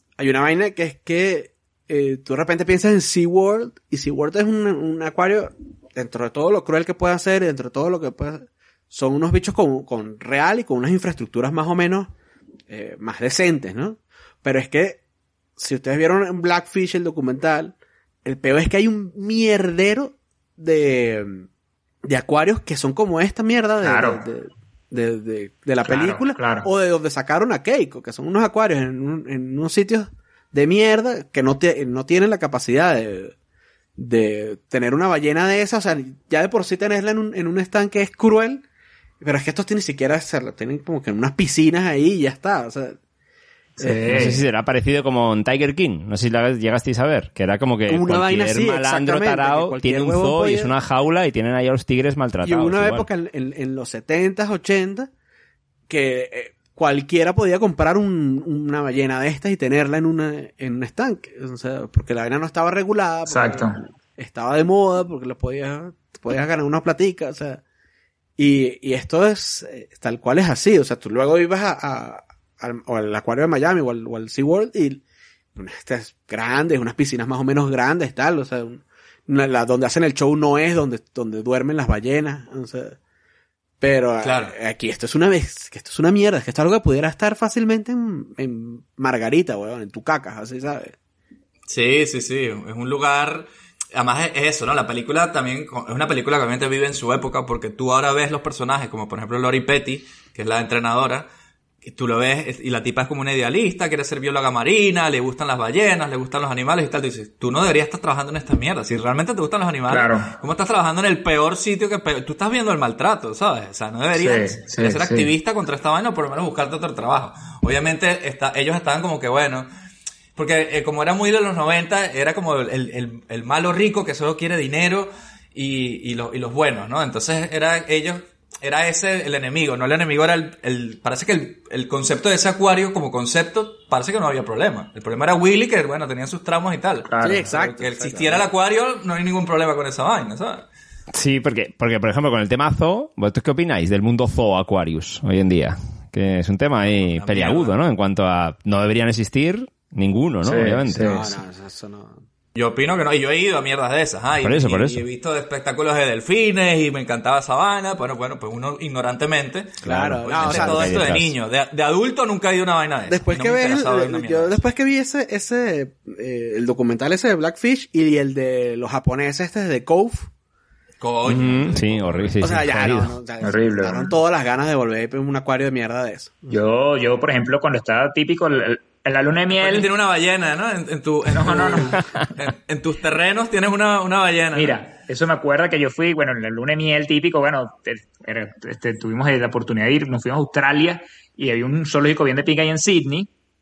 hay una vaina que es que eh, tú de repente piensas en SeaWorld y SeaWorld es un, un acuario dentro de todo lo cruel que puede hacer y dentro de todo lo que puede son unos bichos con, con real y con unas infraestructuras más o menos eh, más decentes, ¿no? Pero es que si ustedes vieron en Blackfish el documental, el peor es que hay un mierdero de, de acuarios que son como esta mierda de, Claro. de- de- de- la Claro, película claro. o de donde sacaron a Keiko, que son unos acuarios en, un- en unos sitios de mierda que no, te- no tienen la capacidad de, de tener una ballena de esas. O sea, ya de por sí tenerla en un, en un estanque es cruel, pero es que estos ni siquiera hacerlo, tienen como que en unas piscinas ahí y ya está. O sea, Sí. eh, No sé si será parecido como en Tiger King. No sé si la llegasteis a ver. Que era como que Una vaina cualquier así, malandro tarao tiene un zoo y es una jaula y tienen ahí a los tigres maltratados. Y hubo una igual. época en, en- en los 70s, 80 que eh, cualquiera podía comprar un- una ballena de estas y tenerla en, una, en un estanque. O sea, porque la vaina no estaba regulada. Exacto. Estaba de moda, porque lo podías, podías ganar una platica, o sea. Y, y esto es eh, tal cual es así. O sea, tú luego ibas a, a- al, o al acuario de Miami o al, o al SeaWorld y estas grandes, unas piscinas más o menos grandes, tal. O sea, un- una- la- donde hacen el show no es donde, donde duermen las ballenas. O sea, pero Claro. aquí esto es una vez, que esto es una mierda, es que esto es algo que pudiera estar fácilmente en, en Margarita, weón, en tu caca, así, ¿sabes? Sí, sí, sí. Es un lugar. Además es es eso, ¿no? La película también es una película que obviamente vive en su época porque tú ahora ves los personajes, como por ejemplo Lori Petty, que es la entrenadora, que tú lo ves es- y la tipa es como una idealista, quiere ser bióloga marina, le gustan las ballenas, le gustan los animales y tal. Tú dices, tú no deberías estar trabajando en esta mierda. Si realmente te gustan los animales, Claro. ¿cómo estás trabajando en el peor sitio que pe- tú estás viendo el maltrato, ¿sabes? O sea, no deberías Sí, sí, ser sí. activista contra esta vaina o por lo menos buscarte otro trabajo. Obviamente está, ellos estaban como que bueno, porque eh, como era muy de los 90, era como el, el- el malo rico que solo quiere dinero y, y, los, y los buenos, ¿no? Entonces era ellos, era ese el enemigo, no el enemigo era el, el- parece que el, el concepto de ese acuario como concepto, parece que no había problema. El problema era Willy, que bueno, tenía sus tramos y tal. Claro. Sí, exacto. Que existiera el acuario, no hay ningún problema con esa vaina, ¿sabes? Sí, porque, porque por ejemplo, con el tema zoo, ¿vosotros qué opináis del mundo zoo Aquarius hoy en día? Que es un tema ahí peliagudo. ¿no? En cuanto a no deberían existir ninguno, ¿no? Sí, Obviamente. sí. No, no, eso- no. Yo opino que no, y yo he ido a mierdas de esas, ah, y, Por eso, y- por eso. y he visto espectáculos de delfines y me encantaba esa vaina, bueno, bueno, pues uno ignorantemente, Claro, obviamente no, o sea, todo esto de niño, de, de adulto nunca he ido a una vaina de esas, Después no que ves, yo después que vi ese, ese, eh, el documental ese de Blackfish y el de los japoneses este de Cove, Coño. Sí, horrible. sí, o sea, sí, ya no, Horrible, daron todas las ganas de volver a un acuario de mierda de eso. Yo, yo, por ejemplo, cuando estaba típico el- el- en la luna de Porque miel, tiene una ballena, ¿no? En, en tu, en, No, tu- no, no. En, en tus terrenos tienes una, una ballena. ¿no? Mira, eso me acuerda que yo fui, bueno, en la luna de miel típico, bueno, este, tuvimos la oportunidad de ir, nos fuimos a Australia y había un zoológico bien de pica ahí en Sydney.